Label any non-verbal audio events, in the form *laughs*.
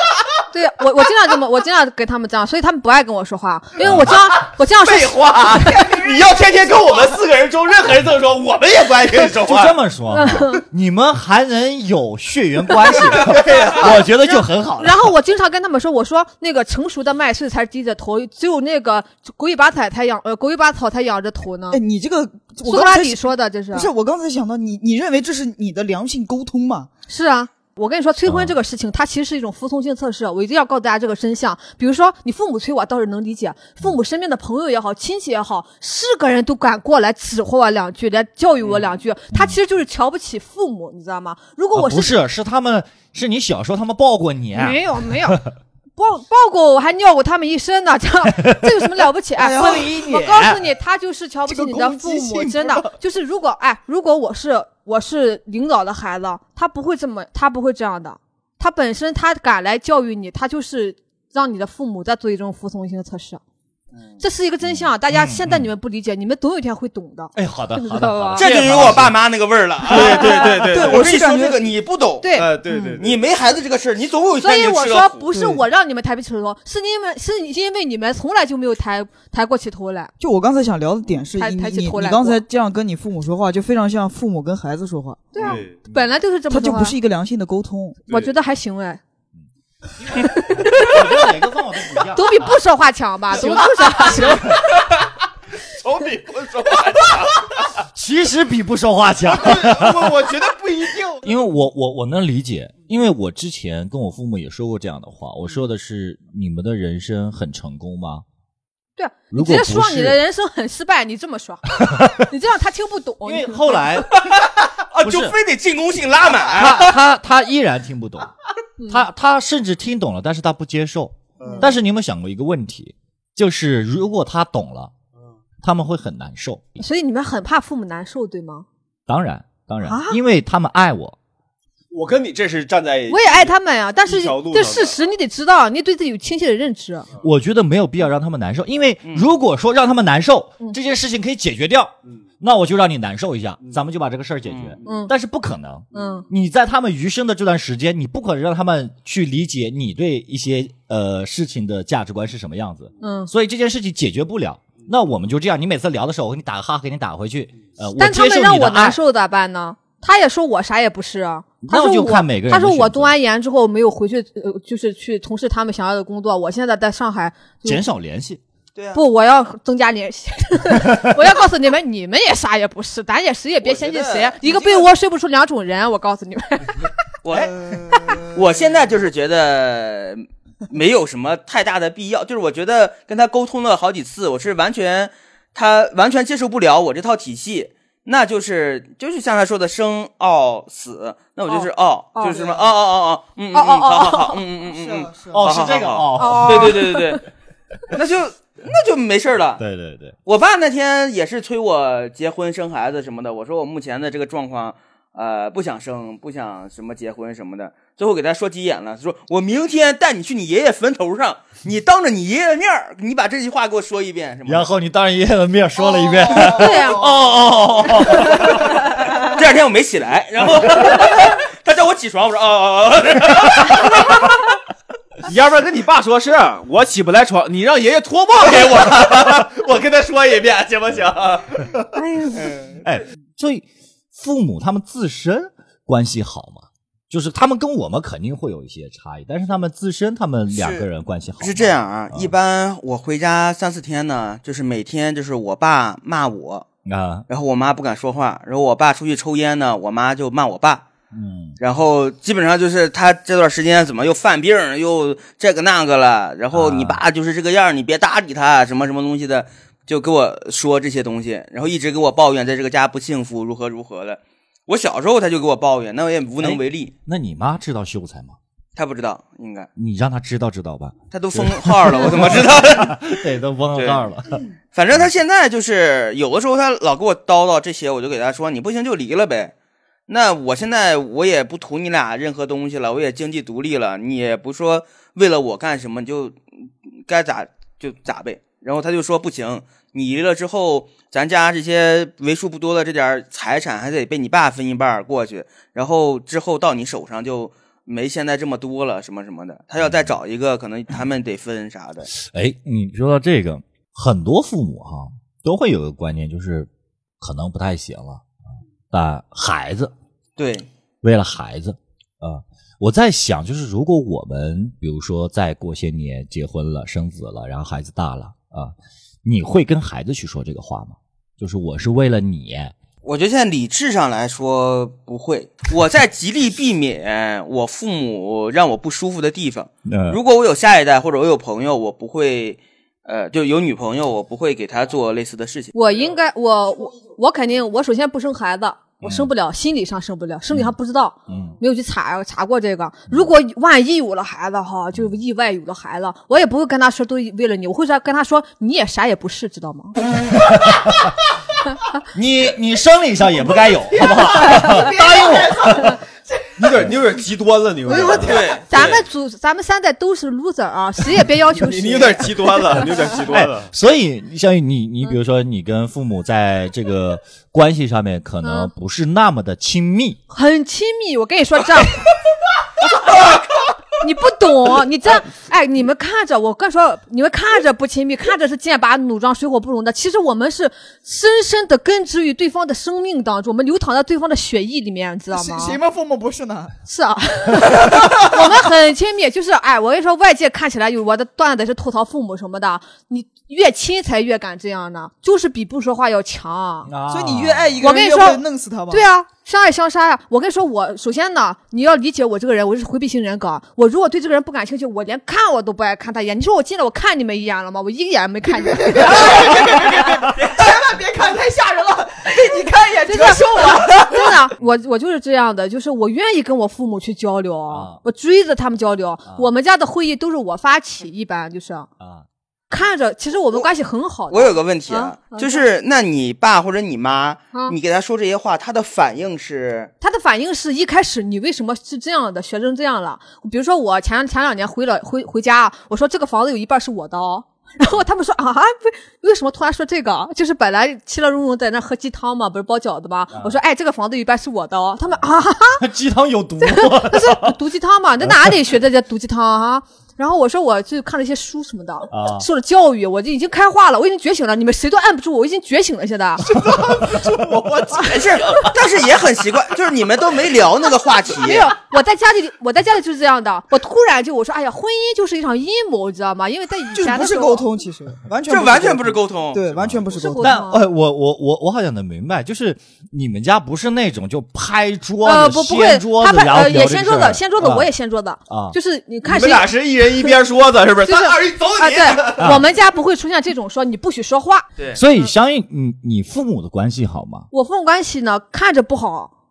对我，我经常这么，我经常跟他们这样，所以他们不爱跟我说话，因为我经 *laughs* 常，我经常说废话，你要天天跟我们四个人中任何人这么说，我们也不爱跟你说就话。这么说，你们还能有血缘关系，我觉得就很好了。 *laughs* 然后我经常跟他们说，我说那个成熟的麦穗才低着头，只有那个狗尾巴草才仰，呃，狗尾巴草才仰着头呢哎，。你这个我苏格刚拉才底说的，这是啊不是我刚才想到你，你认为这是你的良性沟通吗？是啊，我跟你说，催婚这个事情，它其实是一种服从性测试。我一定要告诉大家这个真相。比如说，你父母催我倒是能理解，父母身边的朋友也好，亲戚也好，是个人都敢过来指挥我两句，来教育我两句，他其实就是瞧不起父母，你知道吗？如果我啊不是，是他们，是你小时候他们抱过你，没有没有。抱抱过我还尿过他们一身呢，这这有什么了不起？哎，哎我呦我告诉你，他就是瞧不起你的这父个攻母，击性真的就是如果哎，如果我是我是领导的孩子，他不会这么，他不会这样的，他本身他敢来教育你，他就是让你的父母在做一种服从性测试。这是一个真相，大家现在你们不理解，你们总有一天会懂的。哎，好的，不知好的，道好啊的这就是我爸妈那个味儿了啊。对对对对我我跟是你说感这觉个你不懂，对，呃，对嗯对对，你没孩子这个事儿，你总有一所天你以就我吃了说苦。不是我让你们抬不起头，是因为是因为你们从来就没有抬抬过起头来。就我刚才想聊的点是抬你抬起你头你来刚过才这样跟你父母说话，就非常像父母跟孩子说话，对啊，对本来就是这他么就说啊。不是一个良性的沟通。我觉得还行哎，我觉得每个方法都不一样。总比不说话强吧？总比不说话 *laughs* 强。总比不说。其实比不说话强。我我觉得不一定。因为我我我能理解，因为我之前跟我父母也说过这样的话，我说的是你们的人生很成功吗？对啊，如你果直接不是说你的人生很失败，你这么 *laughs* 说，你这样他听不懂。因为后来啊，不是就非得进攻性拉满。啊他他他依然听不懂，他他甚至听懂了，但是他不接受。但是你有没有想过一个问题，就是如果他懂了，他们会很难受。所以你们很怕父母难受，对吗？当然当然啊，因为他们爱我，我跟你这是站在我也爱他们呀，但是一条路这上事的实你得知道，你对自己有清晰的认知。我觉得没有必要让他们难受，因为如果说让他们难受，这件事情可以解决掉，那我就让你难受一下，咱们就把这个事儿解决。嗯但是不可能。嗯，你在他们余生的这段时间，你不可能让他们去理解你对一些呃事情的价值观是什么样子，嗯所以这件事情解决不了。那我们就这样，你每次聊的时候，我给你打个哈，给你打回去。呃，我但他接们受让你的我爱难，受咋办呢？他也说我啥也不是啊，他那说就我看每个人他的说选我择读完研之后没有回去，呃，就是去从事他们想要的工作。我现在在上海，就减少联系。对啊， *laughs* 不，我要增加联系。 *laughs* 我要告诉你们，你们也啥也不是，咱也谁也别我觉嫌弃得谁。你一个这被个窝睡不出两种人，我告诉你们。我哎 *laughs* 我现在就是觉得没有什么太大的必要，就是我觉得跟他沟通了好几次，我是完全他完全接受不了我这套体系。那就是就是像他说的生奥死，那我就是奥，哦就是什么哦哦哦哦，嗯嗯嗯，哦好哦哦好好，嗯嗯嗯嗯嗯，啊是哦是这个哦， *laughs* 哦，对对对对对， *laughs* 那就那就没事儿了。对对对，我爸那天也是催我结婚生孩子什么的，我说我目前的这个状况，呃，不想生，不想什么结婚什么的。最后给他说急眼了，说我明天带你去你爷爷坟头上，你当着你爷爷面儿，你把这句话给我说一遍，什么的然后你当着爷爷的面说了一遍，对呀、哦哦哦，第二天我没起来，然 *laughs* 后他叫我起床，我说哦哦哦，你要不然跟你爸说，是我起不来床，你让爷爷脱帽给我， *laughs* 我跟他说一遍，行不行？哎，所以父母他们自身关系好吗？就是他们跟我们肯定会有一些差异，但是他们自身他们两个人关系好吗是这，样啊。一般我回家三四天呢，就是每天就是我爸骂我，啊，然后我妈不敢说话，然后我爸出去抽烟呢，我妈就骂我爸。嗯，然后基本上就是他这段时间怎么又犯病儿又这个那个了，然后你爸就是这个样儿，你别搭理他，什么什么东西的，就跟我说这些东西，然后一直给我抱怨在这个家不幸福，如何如何的。我小时候他就给我抱怨，那我也无能为力。那你妈知道秀才吗？他不知道，应该你让她知道知道吧，他都封号了，我怎么知道？对，都忘对了儿了。反正他现在就是有的时候他老给我叨叨这些，我就给他说你不行就离了呗。那我现在我也不图你俩任何东西了，我也经济独立了，你也不说为了我干什么，你就该咋就咋呗。然后他就说不行，你离了之后，咱家这些为数不多的这点儿财产还得被你爸分一半儿过去，然后之后到你手上就没现在这么多了，什么什么的。他要再找一个，可能他们得分啥的。哎，你说到这个，很多父母哈、都会有一个观念，就是可能不太行了，啊但孩子对，为了孩子啊、我在想，就是如果我们比如说再过些年结婚了、生子了，然后孩子大了啊、你会跟孩子去说这个话吗？就是我是为了你，我觉得现在理智上来说不会，我在极力避免我父母让我不舒服的地方。呃如果我有下一代或者我有朋友，我不会，呃，就有女朋友，我不会给她做类似的事情。我应该，我我我肯定，我首先不生孩子，我生不了，心理上生不了，生理上不知道，嗯，没有去查查过这个。如果万一有了孩子哈，就意外有了孩子，我也不会跟他说都为了你，我会说跟他说你也啥也不是，知道 *laughs* 吗？你你生理上也不该有，好不好？答应我，你有点你有点极端了，你有点，对，咱们组咱们三代都是 loser 啊，谁也别要 *laughs* 求你谁。你有点极端了，你有点极端哎了，，所以像你，你比如说，你跟父母在这个关系上面可能嗯不是那么的亲密，很亲密，我跟你说这样。你不懂，你这哎，你们看着我跟你说，你们看着不亲密，看着是剑拔弩张、水火不容的。其实我们是深深的根植于对方的生命当中，我们流淌在对方的血液里面，你知道谁吗？谁们父母不是呢？是啊， *laughs* 我们很亲密，就是哎，我跟你说，外界看起来有我的段子是吐槽父母什么的，你越亲才越敢这样呢，就是比不说话要强。啊所以你越爱一个我跟人，你越说会弄死他吗？对啊，相爱相杀呀、我跟你说我，首先呢，你要理解我这个人，我是回避型人格。我如果对这个人不感兴趣，我连看我都不爱看他一眼。你说我进来，我看你们一眼了吗？我一眼也没 *laughs* 看你们。千万别看，太吓人了！你看一眼真折的寿了。真的， *laughs* 我我就是这样的，就是我愿意跟我父母去交流，啊我追着他们交流。我们家的会议都是我发起，一般就是啊，看着，其实我们关系很好的。我有个问题啊啊，就是那你爸或者你妈啊，你给他说这些话，他的反应是他的反应是一开始你为什么是这样的，学成这样了？比如说我前前两年回了回回家啊，我说这个房子有一半是我的 *laughs* 哦。然后他们说啊，为为什么突然说这个？就是本来其乐融融在那喝鸡汤嘛，不是包饺子嘛。我说哎，这个房子有一半是我的哦。他们啊， *laughs* 鸡汤 *laughs* 有毒，啊 *laughs* 他说毒鸡汤嘛，你在哪里学的这毒鸡汤啊？然后我说我就看了一些书什么的，啊受了教育，我就已经开化了，我已经觉醒了，你们谁都按不住我，我已经觉醒了，现在。我我是，但是也很奇怪，就是你们都没聊那个话题，没有， *laughs* 我在家里，我在家里就是这样的。我突然就我说，哎呀，婚姻就是一场阴谋，知道吗？因为在以就是前不的是时沟候，通，其实完全这完全不是沟通。通，对，完全不是沟不是通。但吗哎，我我我我好像能明白，就是你们家不是那种就拍桌子、呃，不不会掀，桌他子，拍然后呃聊也这掀事桌儿子，掀桌子啊我也掀桌子啊就是你看你谁们俩是一人一边说的，是不是？就是三二一，走啊，你对。我们家不会出现这种说你不许说话。对，所以相应你你父母的关系好吗？我父母关系呢，看着不好，啊